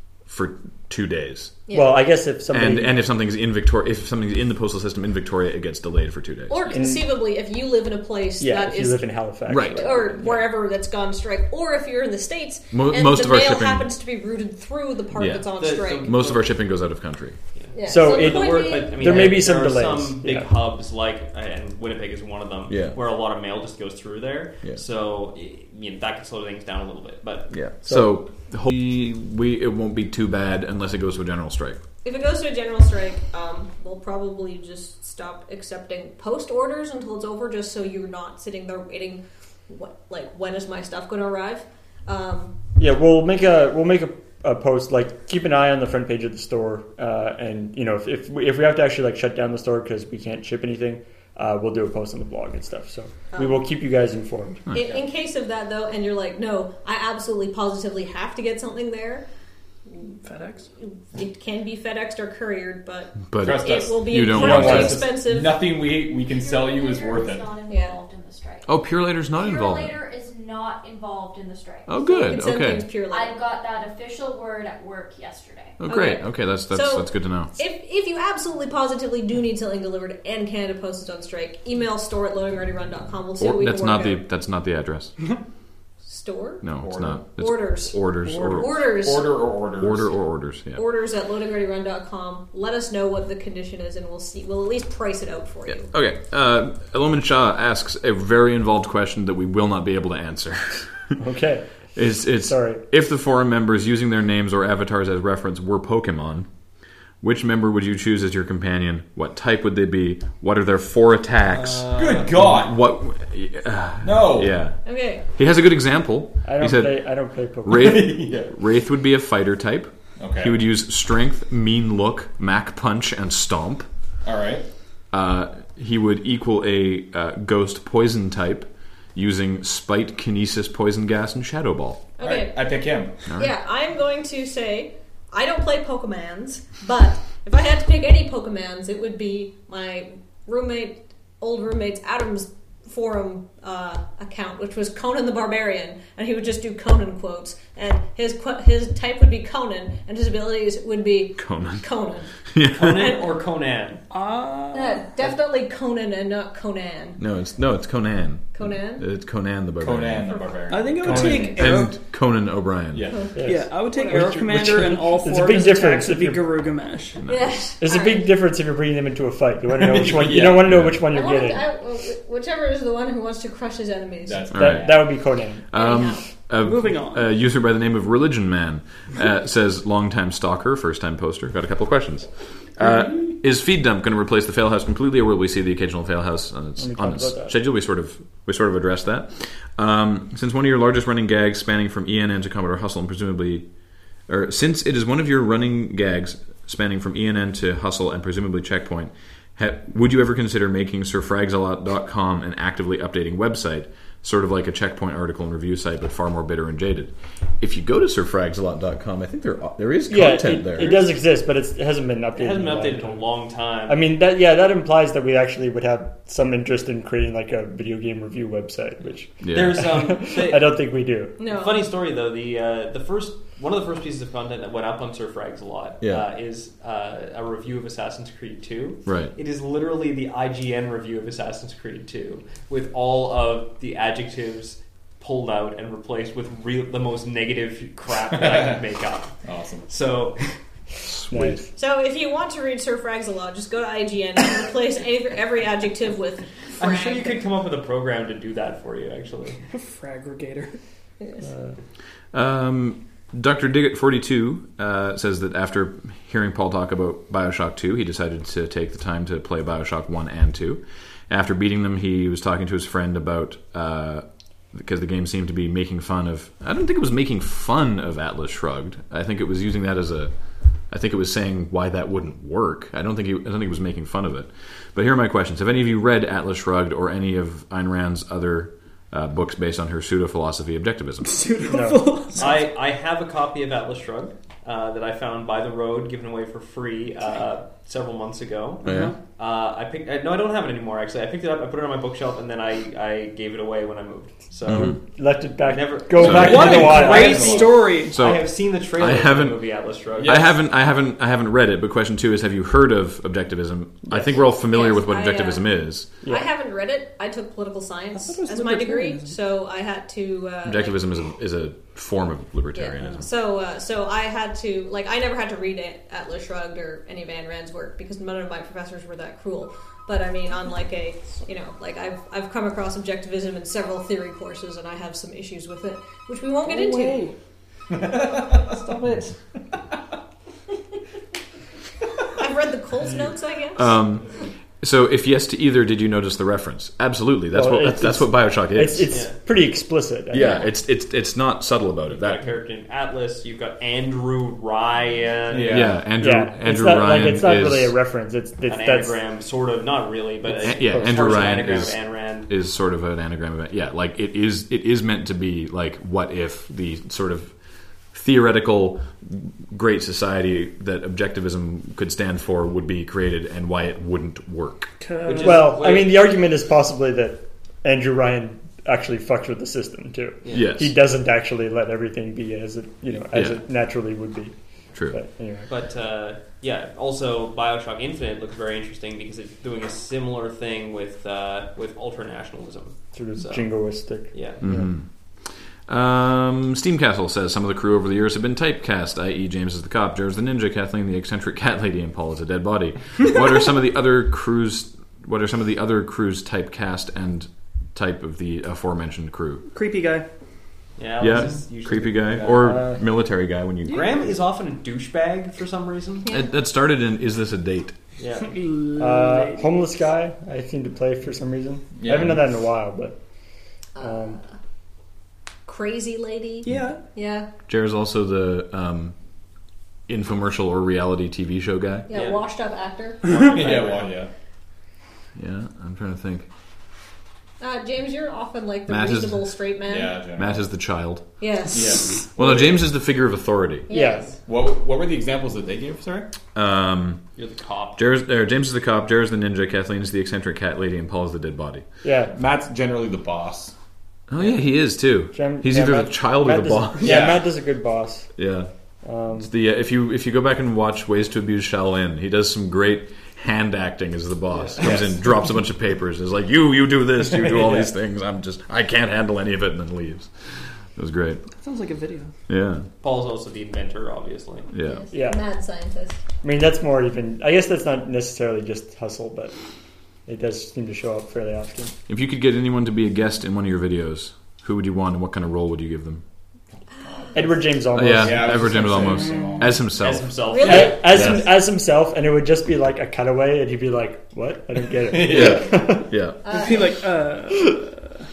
for two days. Yeah. Well, I guess if somebody And and if something's in Victoria, if something's in the postal system in Victoria, it gets delayed for two days. Or conceivably, if you live in a place yeah, that if you is live in Halifax, Right. or wherever that's gone strike, or if you're in the states Mo- and most the of our mail shipping- happens to be routed through the part Yeah. that's on The- the- strike. Most of our shipping goes out of country. Yeah. Yeah. So the it- point Or, being- but, I mean, There may be some there Are delays, some big yeah. hubs like uh, and Winnipeg is one of them. Yeah. where a lot of mail just goes through there. Yeah. So I mean that can slow things down a little bit. But Yeah. So, hopefully we it won't be too bad unless it goes to a general strike. If it goes to a general strike, um, we'll probably just stop accepting post orders until it's over, just so you're not sitting there waiting. What, like, when is my stuff going to arrive? Um, Yeah, we'll make a we'll make a, a post like keep an eye on the front page of the store, uh, and you know if if we, if we have to actually like shut down the store because we can't ship anything, uh, we'll do a post on the blog and stuff. So Oh. we will keep you guys informed. in, in case of that, though, and you're like, no, I absolutely positively have to get something there. FedEx. It can be FedExed or couriered, but But Trust it will be You don't incredibly want to. expensive. Nothing we we can sell you is worth Purelator it. Not Yeah. involved in the strike. oh, Pure Later's not involved. in it. Purelator is not involved in the strike. Oh, You good. can send Okay. things purely. I got that official word at work yesterday. Oh, great. Okay. Okay, that's that's So- that's good to know. If, if you absolutely positively do need something delivered and Canada Post is on strike, email store at loadingreadyrun.com. We'll see what Or, we that's can not work the out. that's not the address. store No, it's Order. not. It's Orders. Orders. Order. Order, orders Order or orders. or orders. Yeah. orders at loadingreadyrun.com. Let us know what the condition is, and we'll see. We'll at least price it out for you. Okay. Uh, Eloman Shah asks a very involved question that we will not be able to answer. Okay. It's, it's Sorry. if the forum members using their names or avatars as reference were Pokemon, which member would you choose as your companion? What type would they be? What are their four attacks? Good God, what? no. Yeah, Okay, he has a good example. I he don't said play. I don't play Pokemon. Wraith, Yeah. Wraith would be a fighter type. Okay. He would use strength, mean look, mac punch, and stomp. All right. Uh, he would equal a uh, ghost poison type using spite, kinesis, poison gas, and shadow ball. All okay, right. I pick him. yeah. I'm going to say I don't play Pokemans, but if I had to pick any Pokemans, it would be my roommate, old roommate's Adam's forum uh, account, which was Conan the Barbarian, and he would just do Conan quotes, and his qu- his type would be Conan, and his abilities would be Conan. Conan. Conan or Conan. Ah, Yeah, definitely Conan and not Conan. No, it's no, it's Conan. Conan? It's Conan the Barbarian. Conan the Barbarian. I think I would Conan. take Arrow. and Conan O'Brien. Yeah. Yes. Yeah, I would take Which- Arrow which- Commander and all it's a four of big his difference attacks would if be you're- Garugamesh. Yes. There's a big difference if you're bringing them into a fight. You want to know which one. You Yeah. don't want to know which one I you're wanted getting. to, I, wh- whichever is the one who wants to crush his enemies. That's All that, right. that would be Conan. Um, a, Moving on. A user by the name of Religion Man uh, says, "Longtime stalker, first-time poster." Got a couple of questions. Uh, is feed dump going to replace the fail house completely, or will we see the occasional fail house on its, Let me talk on its about that. schedule? We sort of we sort of addressed that. Um, since one of your largest running gags, spanning from ENN to Commodore Hustle, and presumably, or since it is one of your running gags spanning from ENN to Hustle and presumably Checkpoint, ha- would you ever consider making SirFragsALot.com an actively updating website, sort of like a Checkpoint article and review site, but far more bitter and jaded? If you go to SirFragsALot.com, I think there there is Yeah, content it, there. it does exist, but it's, it hasn't been updated. It hasn't been in a updated in while. a long time. I mean that yeah, that implies that we actually would have some interest in creating like a video game review website, which Yeah. There's um. I The, don't think we do. no. Funny story though. The uh, the first one of the first pieces of content that went up on Surf Rags a lot Yeah. uh, is uh, a review of Assassin's Creed Two. Right. It is literally the IGN review of Assassin's Creed 2 with all of the adjectives pulled out and replaced with real, the most negative crap that I could make up. Awesome. So, Nice. So if you want to read Sir Frags a lot, just go to IGN and replace every, every adjective with frag. I'm sure you could come up with a program to do that for you, actually. Fragregator. Um, Dr. Diggett42 uh, says that after hearing Paul talk about Bioshock 2, he decided to take the time to play Bioshock 1 and 2. After beating them, he was talking to his friend about. Uh, because the game seemed to be making fun of. I don't think it was making fun of Atlas Shrugged. I think it was using that as a. I think it was saying why that wouldn't work. I don't think he, I don't think he was making fun of it. But here are my questions: Have any of you read Atlas Shrugged or any of Ayn Rand's other uh, books based on her pseudo philosophy objectivism? I, I have a copy of Atlas Shrugged uh, that I found by the road, given away for free uh, several months ago. Oh, yeah. Uh, I picked. I, no, I don't have it anymore. Actually, I picked it up. I put it on my bookshelf, and then I, I gave it away when I moved. So Mm-hmm. Left it back. Never- Go So- back What into a the wild. great Absolutely. Story. So I have seen the trailer. I for the haven't- movie Atlas Shrugged. Yeah. I haven't, I haven't, I haven't read it. But question two is: Have you heard of objectivism? I think we're all familiar Yes, with what I, uh, objectivism is. Yeah. I haven't read it. I took political science thought it was as my degree, libertarianism. so I had to. Uh, Objectivism is a, is a form of like- yeah. libertarianism. So, uh, so I had to like I never had to read it Atlas Shrugged or any Van Rand's work because none of my professors were that cruel. But I mean, on like a you know, like I've I've come across objectivism in several theory courses, and I have some issues with it, which we won't get into. Away. Stop it. I've read the Coles notes, I guess. Um, so if yes to either, did you notice the reference? Absolutely. That's Well, what it's- that's, that's what Bioshock is. It's it's Yeah. pretty explicit. I yeah, think. it's it's it's not subtle about it. You've got a That character named Atlas. You've got Andrew Ryan. Yeah. yeah, Andrew yeah. it's Andrew not Ryan like it's not is really a reference. It's, it's An that's anagram, sort of, not really, but It's- a- yeah, it's Andrew sort of an Ryan anagram is- of Ayn Rand. is sort of an anagram of it. Yeah, like it is. It is meant to be like what if the sort of theoretical great society that objectivism could stand for would be created and why it wouldn't work. Which is- well. I wait. mean, the argument is possibly that Andrew Ryan actually fucked with the system too. Yes, He doesn't actually let everything be as it you know as Yeah. it naturally would be. true. But anyway, But uh, yeah, also Bioshock Infinite looks very interesting because it's doing a similar thing with uh, with ultranationalism. sort of So. jingoistic. Yeah, Mhm. Um, Steamcastle says some of the crew over the years have been typecast, i.e., James is the cop, Joe's the ninja, Kathleen the eccentric cat lady, and Paul is a dead body. what are some of the other crews? What are some of the other crews typecast and type of the aforementioned crew? Creepy guy. yeah, yeah, this is usually- creepy guy Yeah. or Uh, military guy. When you Graham is often a douchebag for some reason. Yeah. It- that started in is this a date? Yeah, Uh, homeless guy, I seem to play for some reason. Yeah. I haven't done that in a while, but um, Crazy lady. yeah. Yeah. Jared's also the um, infomercial or reality TV show guy. Yeah, Yeah. washed up actor. yeah, well, yeah. Yeah, I'm trying to think. Uh, James, you're often like the Matt is- reasonable straight man. Yeah, generally. Matt is the child. Yes. Yeah. Well, no, James is the figure of authority. Yes. What, what were the examples that they gave? Sorry? Um, you're the cop. Jared's, er, James is the cop, Jared's the ninja, Kathleen is the eccentric cat lady, and Paul is the dead body. yeah. Matt's generally the boss. Oh yeah, he is too. Jam- He's yeah, either Matt- the child or Matt the does- boss. Yeah, Yeah. Matt does a good boss. Yeah, Um, it's the uh, if you if you go back and watch Ways to Abuse Shaolin, he does some great hand acting as the boss. Comes in, drops a bunch of papers, is like, "You, you do this, you do all these things. I'm just, I can't handle any of it," and then leaves. It was great. Sounds like a video. Yeah, Paul's also the inventor, obviously. yeah. Yeah. Mad scientist. I mean, that's more even. I guess that's not necessarily just hustle, but it does seem to show up fairly often. If you could get anyone to be a guest in one of your videos, who would you want, and what kind of role would you give them? Edward James almost. yeah, Yeah, I was Edward just James gonna say almost James Olmos. as himself. As himself. Really? A- As, Yeah. him- as himself, and it would just be like a cutaway, and he'd be like, "What? I don't get it." Yeah, yeah. Uh, Be like, uh,